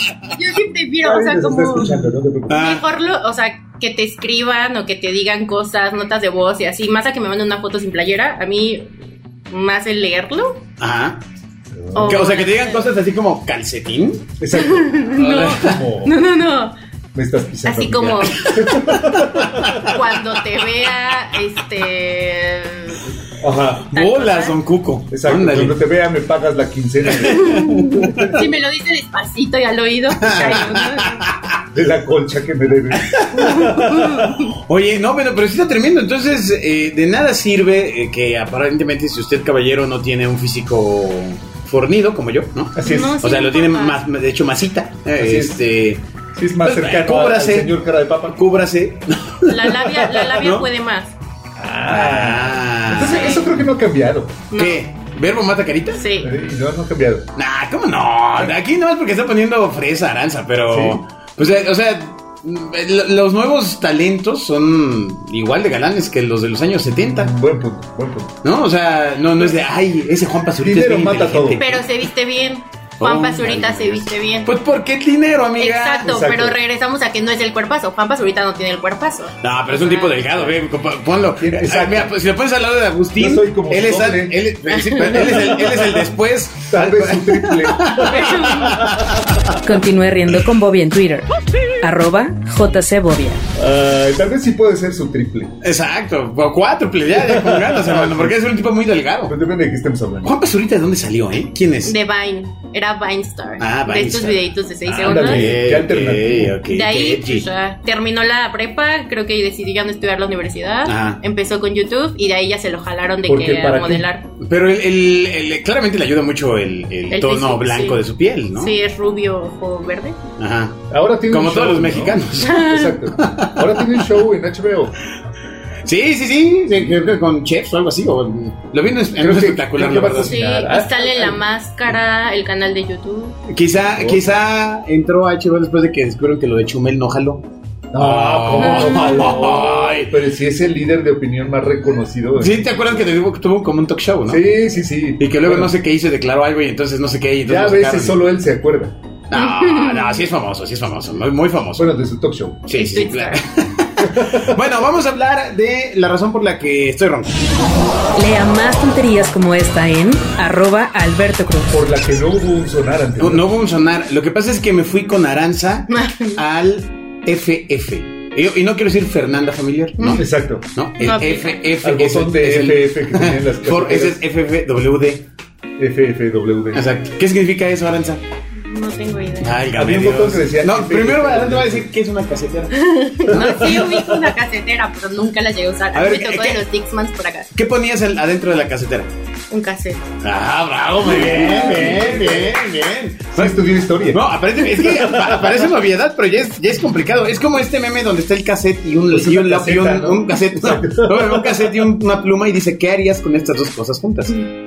Yo sí prefiero, o sea, Alguien nos está como escuchando, no te preocupes. Ah. mejor lo, o sea, que te escriban o que te digan cosas, notas de voz y así, más a que me manden una foto sin playera, a mí más el leerlo. Ajá. Que- o sea, que te digan cosas así como calcetín. Exacto. No. Como, No, no, no. me estás pisando. Así mi como cara. cuando te vea, este, Ajá. Tal Bolas, cosa. don Cuco. Exacto. Ándale. Cuando te vea, me pagas la quincena Si me lo dice despacito y al oído, caigo, ¿no? de la colcha que me debes. Oye, no, pero, pero sí está tremendo. Entonces, eh, de nada sirve eh, que aparentemente si usted, caballero, no tiene un físico fornido como yo, ¿no? Así es. No, O sí, sea, lo tiene papá. más, de hecho, masita. Eh, Así es. este, Sí, es más Pues, cercano al- al cúbrase. señor cara de papa. cúbrase. La labia, la labia ¿No? puede más. Ah. Entonces, eso creo que no ha cambiado. No. ¿Qué? ¿Verbo mata carita? Sí. Eh, No, no ha cambiado. Nah, ¿cómo no? Aquí no es porque está poniendo fresa, aranza, pero. Sí. Pues, eh, o sea, eh, lo- los nuevos talentos son igual de galanes que los de los años 70. Buen punto, buen punto. ¿No? O sea, no, no es de, ay, ese Juan Pazurita es Dinero bien mata inteligente". todo. Pero se viste bien. Juan Oh, Pazurita my se goodness. viste bien. Pues porque el dinero, amiga. Exacto, exacto. pero regresamos a que no es el cuerpazo. Juan Pazurita no tiene el cuerpazo. No, pero es un Ah. tipo delgado, ve, compa- ponlo. Exacto. Ah, mira, pues, si lo pones al lado de Agustín, Yo soy como él, es, Stone, al- ¿eh? él es- sí, pero él es el, él es el después. Tal vez un triple. Continúe riendo con Bobia en Twitter. Arroba JC Bobia. Ay, tal vez sí puede ser su triple. Exacto, o cuádruple, ya, ya con ganas, hermano, Ah. porque es un tipo muy delgado. Pero depende de qué estemos hablando. Juan Pazurita, ¿de dónde salió, eh? ¿Quién es? De Vine, era Vine Star. Ah, de estos Vine Star. videitos de 6 Ah, segundos. ándale. Qué alternativa. ok, ok, de ahí qué edgy. pues, ah, terminó la prepa, creo que decidí ya no estudiar la universidad. Ajá. Empezó con YouTube y de ahí ya se lo jalaron de Porque que para a ti- modelar. Pero el, el- el- claramente le ayuda mucho el, el El tono físico, blanco sí. de su piel, ¿no? Sí, es rubio o verde. Ajá. Ahora tiene Como un todos show, los ¿no? mexicanos. Exacto. Ahora tiene un show en HBO. Sí, sí, sí, sí, creo que con chefs o algo así. o- lo vi en, en Creo un que- espectacular, creo que la va verdad. a Sí, Nada. y sale la máscara, el canal de YouTube. Quizá, Oh. quizá entró a HBO después de que descubrieron que lo de Chumel no jaló. Ah, ¿cómo no? Ay. Pero si es el líder de opinión más reconocido. Pues Sí, ¿te acuerdas que tuvo, tuvo como un talk show, no? sí, sí, sí. Y que luego Bueno, no sé qué hizo y declaró algo y entonces no sé qué. Y Ya entonces a lo veces sacaron. solo él se acuerda. No, no, sí es famoso, sí es famoso, muy, muy famoso. Bueno, de su talk show. Sí, sí, sí, Estoy claro. bueno, vamos a hablar de la razón por la que estoy ronco. Lea más tonterías como esta en arroba Alberto Cruz. Por la que no hubo un sonar antes. No, no vamos a sonar. Lo que pasa es que me fui con Aranza al FF. Y, y no quiero decir Fernanda Familiar, no. Exacto. No, E, No, es FF. Al botón ese- de es el- FF que tenía en las For- ese es FFWD. FFWD. Exacto. ¿Qué significa eso, Aranza? No tengo idea. Ah, el Había un Gamedios. botón que decía No, FF. primero Aranza va a decir que es una casetera. No, sí ubico una casetera, pero nunca la llegué a usar. A A mí ver, me ¿qué- tocó qué? de los Dixmans por acá. ¿Qué ponías al- adentro de la casetera? Un cassette. Ah, bravo, muy bien, bien, bien, bien. Sí, estudió historia. No, aparece, es que pa- parece una obviedad, pero ya es, ya es complicado. Es como este meme donde está el cassette y un, Pues y una un, caseta, y un- ¿no? un cassette, no, no, un cassette y un- una pluma y dice, ¿qué harías con estas dos cosas juntas?